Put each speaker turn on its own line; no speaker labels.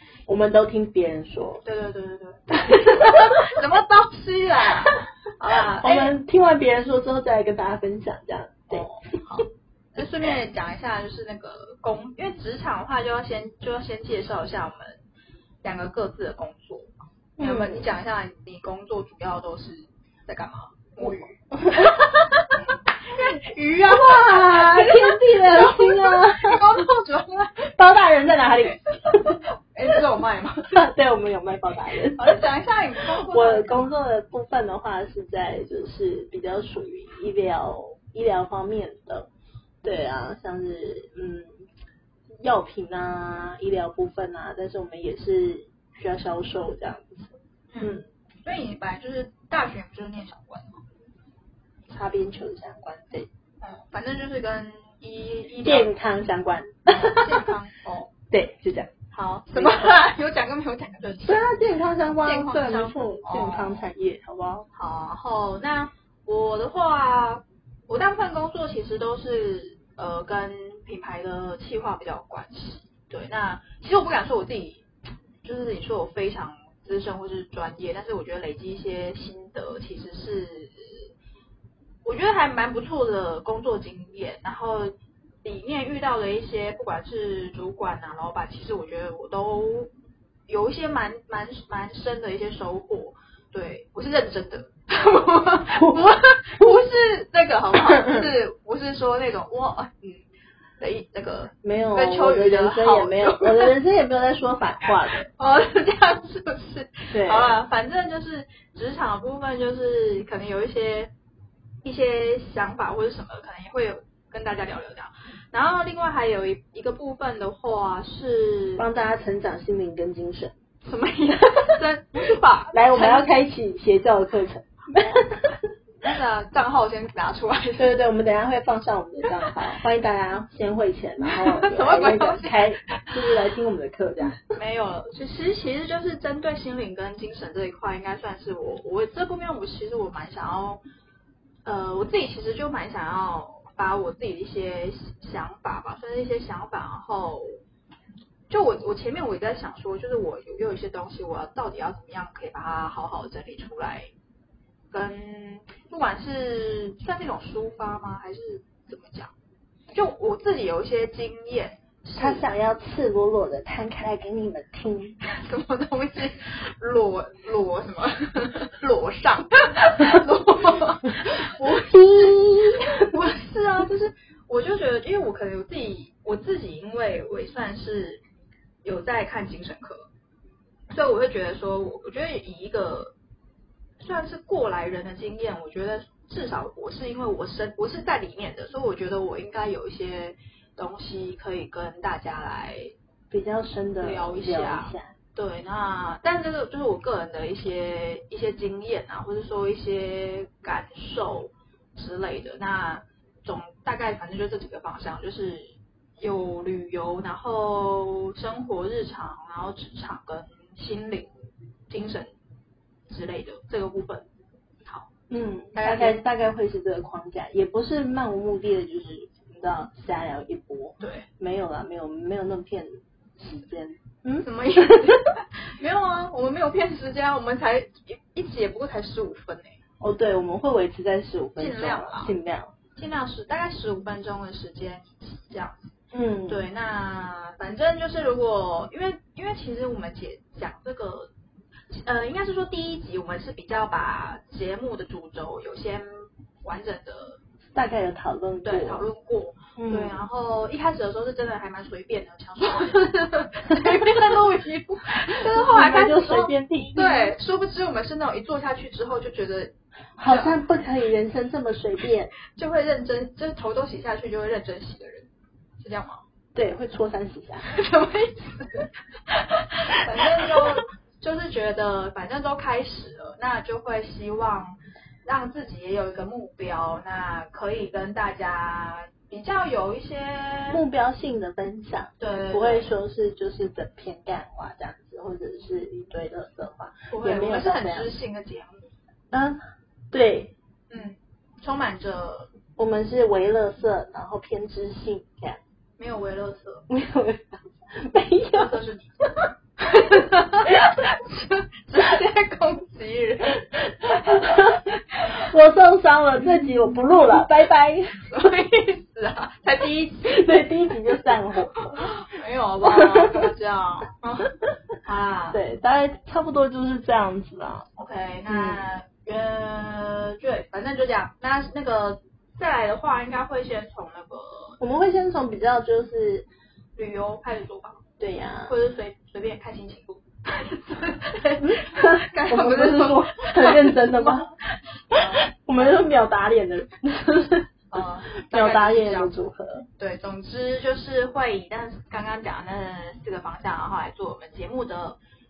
我们都听别人说。
对对对对对， 什么东西啦？ 好啦，
我
哎
们听完别人说之后，再来跟大家分享，这样对。
哦好，就顺便也讲一下，就是那个工，因为职场的话，就要先就要先介绍一下我们两个各自的工作。
嗯
那么你讲一下你工作主要都是 在干嘛？摸鱼。鱼啊！
哇， 啊包大人在哪里？
哎，这个有卖吗？
对，我们有卖包大 人。
好，你讲一下你工作。
我工作的部分的话是在就是比较属于医疗医疗方面的，对啊，像是嗯药品啊、医疗部分啊，但是我们也是需要销售这样子，
嗯，所以你本来就是大学不就是念相关的
嗯
吗？
擦边球相关，对，
嗯，反正就是跟医医疗
健康相关，
健康哦，
对，就这样。
好，什么 啦有讲跟没有讲的问题
对。啊，健康相关，
健康
对，
相
没错，
关
健康产业，好不好？
好，然后那我的话，我大部分工作其实都是呃跟品牌的企划比较有关系。对，那其实我不敢说我自己，就是你说我非常资深或是专业，但是我觉得累积一些心得，其实是我觉得还蛮不错的工作经验。然后里面遇到的一些不管是主管啊、老板，其实我觉得我都有一些蛮蛮蛮深的一些收获。对，我是认真的， 我不是那个好不好？是不是说那种我嗯的一那个
没有，
跟
我
秋
的
雨的
人生也没有，
好
我的人生也没有在说反话 的，
哦这样是不是？
对，
好啊了，反正就是职场的部分，就是可能有一些一些想法或者什么，可能也会有跟大家聊聊聊。然后另外还有一一个部分的话是
帮大家成长心灵跟精神。
什么 呀？真不是吧？
来，我们要开启邪教的课程。
那个账号先拿出来。
对对对，我们等一下会放上我们的账号，欢迎大家先汇钱，然后
什么鬼
来那
东
个
西
开，就是来听我们的课这样。
没有，其实其实就是针对心灵跟精神这一块，应该算是我我这方面我其实我蛮想要，呃，我自己其实就蛮想要把我自己的一些想法吧，算是一些想法，然后就我我前面我也在想说，就是我有有一些东西，我要到底要怎么样可以把它好好地整理出来，跟不管是算是一种抒发吗，还是怎么讲，就我自己有一些经验。是
他想要赤裸裸的摊开来给你们听，
什么东西，裸裸什么 裸上裸， 我不是啊，就是我就觉得，因为我可能我自己我自己，因为我也算是有在看精神科，所以我会觉得说，我我觉得以一个算是过来人的经验，我觉得至少我是因为我身我是在里面的，所以我觉得我应该有一些东西可以跟大家来
比较深的
聊一
一
下嗯
下，
对，那但这个就是我个人的一些一些经验啊，或者说一些感受之类的。那总大概反正就这几个方向，就是有旅游，然后生活日常，然后职场跟心灵、精神之类的这个部分。好，
嗯，
大概
大概大概会是这个框架，也不是漫无目的的，就是你知道瞎聊一波，
对，
没有啦，没有没有那么骗时间，嗯，
什么 意思？没有啊，我们没有骗时间啊，我们才一一起也不过才十五分呢、
哦对，我们会维持在十五分钟，
尽量啦
尽量，
尽量是大概十五分钟的时间这样。
嗯，，
对，那反正就是如果因为因为其实我们姐讲这个，呃，应该是说第一集我们是比较把节目的主轴有先完整的
大概有讨论过，
对讨论过，
嗯，
对，啊然后一开始的时候是真的还蛮随便的，想 说随便的录一部，但是后来开
嗯那
始
就
说
随便听，，
对，殊不知我们是那种一做下去之后就觉得
好像不可以人生这么随便，
就会认真，就是头都洗下去就会认真洗的人，是这样吗？
对，会戳三十 下，
什么意思？反正就就是觉得，反正都开始了，那就会希望让自己也有一个目标，那可以跟大家比较有一些
目标性的分享。
对，
不会说是就是整篇干话这样子，或者是一堆垃圾话。
不会，
也没
我
有
们是很
到这样
知性的节目，
嗯，对，
嗯，充满着
我们是为垃圾，然后偏知性这样，
没有为乐色，
没有没
乐
有，
色 是你。直接攻击人，
我受伤了，这集我不录了，拜拜。
什么意思啊？才第一集，
对，第一集就散伙。
没有 吧？怎么这样？啊，
对，嗯大概差不多就是这样子啦。
OK，那、呃，对，反正就这样。那那个再来的话，应该会先从那个
我们会先从比较就是
旅游派出所吧，
对呀、
或者是随随便看心情 部。刚才
我们
不
不是
是
说
说
很认真的吗？我们是秒打脸的人，
呃
秒打
大概就是这
脸的
样
组合。
对，总之就是会以但是刚刚讲的那四个方向，然后来做我们节目的